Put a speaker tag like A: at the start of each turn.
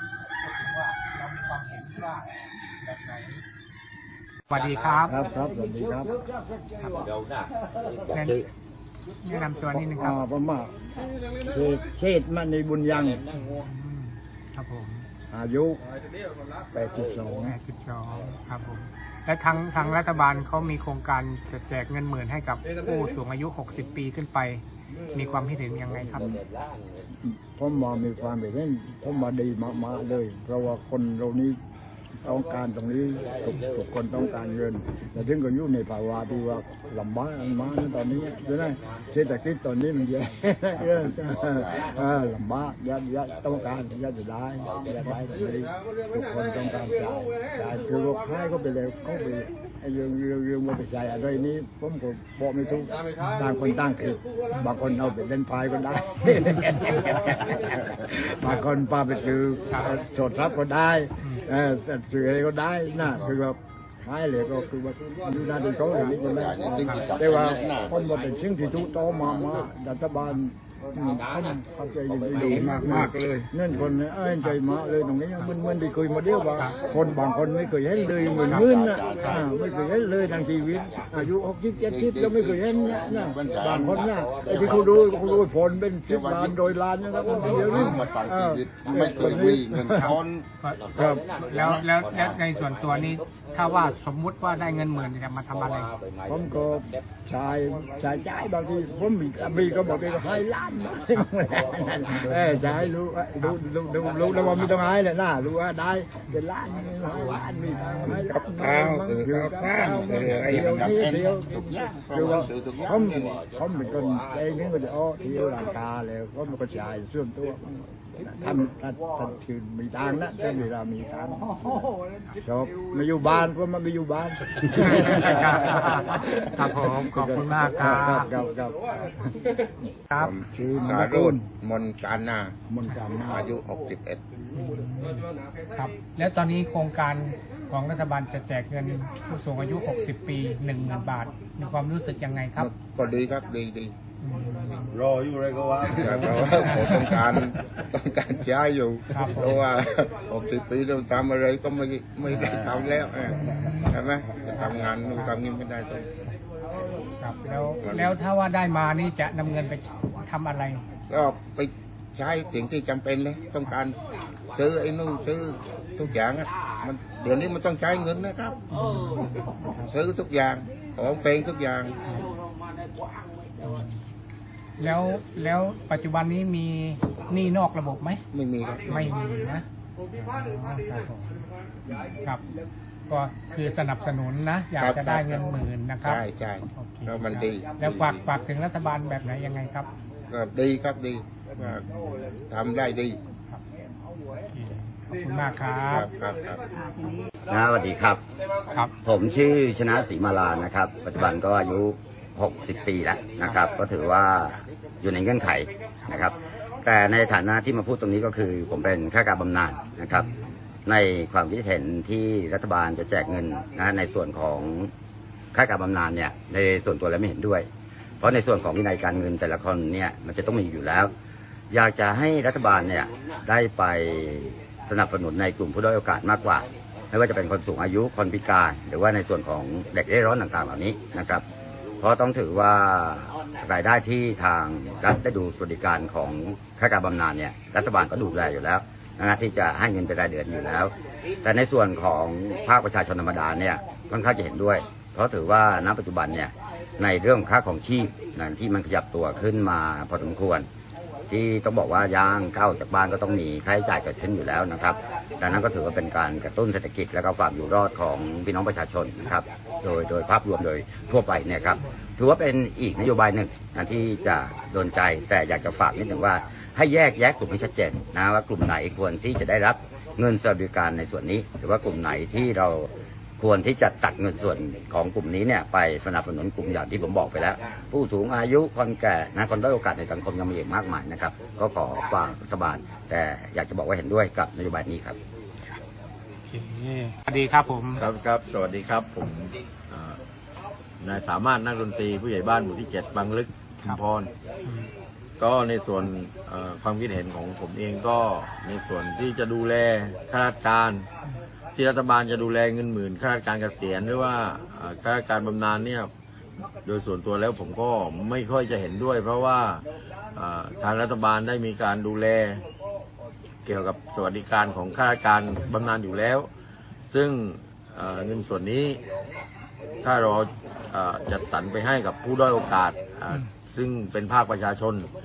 A: พูดถึงว่าเรามีความเห็นว่าแบบไหนสวัสดีครับ
B: ครับครับสวัสดีครับ
A: แนะ แนะนำตัวนิดนึงค
B: อ่า
A: รับ
B: ผมว่าเชษเชษมันในบุญยัง
A: อืมครับผม
B: อายุ82
A: แปดสิบสองครับผม และทางทางรัฐบาลเขามีโครงการจะแจกเงินหมื่นให้กับผู้สูงอายุ 60 ปีขึ้นไป มีความคิดเห็นยังไงครับ
B: ผมมามีความเห็นผมมาดีมากๆเลย เพราะว่าคนเรานี้ ต้องการตรงนี้ทุกทุกคนต้องการเงิน แต่ถึงก็อยู่ในภาวะที่ว่าลำบากมากตอนนี้ใช่ไหมเศรษฐกิจตอนนี้มันแย่เออลำบากยัดยัดต้องการยัดจะได้ยัดได้ตรงนี้ทุกคนต้องการจ่ายจ่ายคือว่าค่ายก็ไปเลยเขาไปไอ้เรื่องเรื่องเรื่องว่าไปใช้อะไรนี้ผมก็บอกไม่ถูกต่างคนต่างคิดบางคนเอาไปเล่นไฟก็ได้บางคนพาไปซื้อโสดรับก็ได้ เออสื่ออะไรก็ได้นะคือว่าหายเลยก็คือว่าอยู่น้าที่เขาอย่างนี้ก็ได้แต่ว่าคนบอกเป็นสิ่งที่ถูกต้องมามารัฐบาลเข้าใจอย่างดีมากมากเลยนั่นคนเนี่ยเอ้ยใจมากเลยตรงนี้มันมันได้คุยมาเดียวว่าคนบางคนไม่เคยเห็นเลยเหมือนเงินนะอ่าไม่เคย เห็นเลยทางชีวิต อายุหกสิบเจ็ดสิบแล้วไม่เคยเห็นนะนะบางคนนะไอ้ที่เขาดูเขาดูผลเป็นสิบล้านโดยล้านนะครับคนเดียวนี่
C: มาตั้งชีวิตไม่เคยวิ่งเงินทอน
B: ครับ
A: แล้วแล้วแล้วในส่วนตัวนี้ ถ้าว่าสมมุติว่าได้เงินหมื่นจะมาทำอะไร
B: ผมก็ชายชายจ่ายบางทีผมมีมีก็บอกว่าให้ล้านนะเออจะให้รู้รู้รู้รู้รู้แล้วว่าไม่ต้องให้เลยนะรู้ว่าได้เป็นล้านนี่ล้านมีทางให้กับข้าวเดี๋ยวข้าวเดี๋ยวไอ้เดี๋ยวนี้เดี๋ยวคือว่าผมผมเป็นคนใจนี้ก็จะอ้อเที่ยวราคาแล้วก็มันก็จ่ายส่วนตัว ทำถ้าถ้าถือมีทางนะถ้าเวลามีทางชอบมาอยู่บ้านก็มาไม่อยู่บ้าน
A: ครับผมขอบคุณมากครับ
B: ครับครับครับชื่อ
C: สารุนมนการนา
B: มนต์การนา
C: อายุ61
A: ครับ แล้วตอนนี้โครงการของรัฐบาลจะแจกเงินผู้สูงอายุ 60 ปี 1 0,000 บาท มีความรู้สึกยังไงครับ
C: ก็ดีครับ ดีดี
D: รออยู่เลยก็ว่า
C: แต่ว่าผมต้องการต้องการใช้อยู่
A: ครับผม
C: เพราะว่า60ปีเราทำอะไรก็ไม่ไม่ได้ทำแล้วเออใช่ไหมจะทำงานนู่นทำนี่ไม่ได้ต้อง
A: ครับแล้วแล้วถ้าว่าได้มานี่จะนำเงินไปทำอะไร
C: ก็ไปใช้สิ่งที่จำเป็นเลยต้องการซื้อไอ้นู่นซื้อทุกอย่างอะมันเดี๋ยวนี้มันต้องใช้เงินนะครับซื้อทุกอย่างของเพลงทุกอย่าง
A: แล้วแล้วปัจจุบันนี้มีหนี้นอกระบบไหม
C: ไม่มีครับ
A: ไม่มีนะครับผมครับ ก็คือสนับสนุนนะ อยากจะได้เงินหมื่นนะครับ
C: ใช่ใช่
A: โอเค
C: แล้วมันดี
A: แล้วฝากฝากถึงรัฐบาลแบบไหนยังไงครับ
C: ก็ดีครับดีว่าทำได้ดี
A: ครับโอเคขอบคุณมากครั
C: ครับบครับครับ
D: นะสวัสดีครับ
A: ครับ
D: ผมชื่อชนะศรีมาลานะครับ ปัจจุบันก็อายุ 60 ปีแล้วนะครับ ก็ถือว่า อยู่ในเงื่อนไขนะครับ แต่ในฐานะที่มาพูดตรงนี้ก็คือ ผมเป็นข้าการบำนาญนะครับ ในความคิดเห็นที่รัฐบาลจะแจกเงินนะในส่วนของข้าการบำนาญเนี่ยในส่วนตัวแล้วไม่เห็นด้วย เพราะในส่วนของวินัยการเงินแต่ละคนเนี่ยมันจะต้องมีอยู่แล้ว อยากจะให้รัฐบาลเนี่ยได้ไปสนับสนุนในกลุ่มผู้ด้อยโอกาสมากกว่า ไม่ว่าจะเป็นคนสูงอายุคนพิการ หรือว่าในส่วนของเด็กเร่ร่อนต่างๆ เหล่านี้นะครับ เพราะต้องถือว่ารายได้ที่ทางรัฐได้ดูสวัสดิการของข้าราชการบำนาญเนี่ยรัฐบาลก็ดูแลอยู่แล้วนะที่จะให้เงินเป็นรายเดือนอยู่แล้ว แต่ในส่วนของภาคประชาชนธรรมดาเนี่ยค่อนข้างจะเห็นด้วย เพราะถือว่าณปัจจุบันเนี่ยในเรื่องค่าของชีพนะที่มันขยับตัวขึ้นมาพอสมควร ที่ต้องบอกว่าย่างก้าจากบ้านก็ต้องมีค่าใช้จ่ายเกิดขึ้นอยู่แล้วนะครับ ดังนั้นก็ถือว่าเป็นการกระตุ้นเศรษฐกิจและก็ความอยู่รอดของพี่น้องประชาชนนะครับ โดยโดยภาพรวมโดยทั่วไปเนี่ยครับ ถือว่าเป็นอีกนโยบายหนึ่งนะที่จะโดนใจแต่อยากจะฝากนิดหนึ่งว่า ให้แยกแยะกลุ่มให้ชัดเจนนะว่ากลุ่มไหนควรที่จะได้รับเงินสวัสดิการในส่วนนี้ หรือว่ากลุ่มไหนที่เรา ควรที่จะตัดเงินส่วนของกลุ่มนี้เนี่ยไปสนับสนุนกลุ่มอย่างที่ผมบอกไปแล้ว ผู้สูงอายุคนแก่นะคนด้อยโอกาสในสังคมยังมีอีกมากมายนะครับ ก็ขอฝากรัฐบาล แต่อยากจะบอกว่าเห็นด้วยกับนโยบายนี้ครับ
A: โอเคสวัสดีครับผม
E: ครับครับ สวัสดีครับผมเอ่อนายสามารถนักดนตรีผู้ใหญ่บ้านหมู่ที่เจ็ดบางลึกชุมพร
A: อืม
E: ก็ในส่วนเอ่อความคิดเห็นของผมเองก็ในส่วนที่จะดูแลข้าราชการ ที่รัฐบาลจะดูแลเงินหมื่นข้าราชการเกษียณหรือว่าเอ่อข้าราชการบำนาญเนี่ยโดยส่วนตัวแล้วผมก็ไม่ค่อยจะเห็นด้วย เพราะว่าทางรัฐบาลได้มีการดูแล เกี่ยวกับสวัสดิการของข้าราชการบำนาญอยู่แล้ว ซึ่งเงินส่วนนี้ถ้าเราจัดสรรไปให้กับผู้ด้อยโอกาส ซึ่งเป็นภาคประชาชน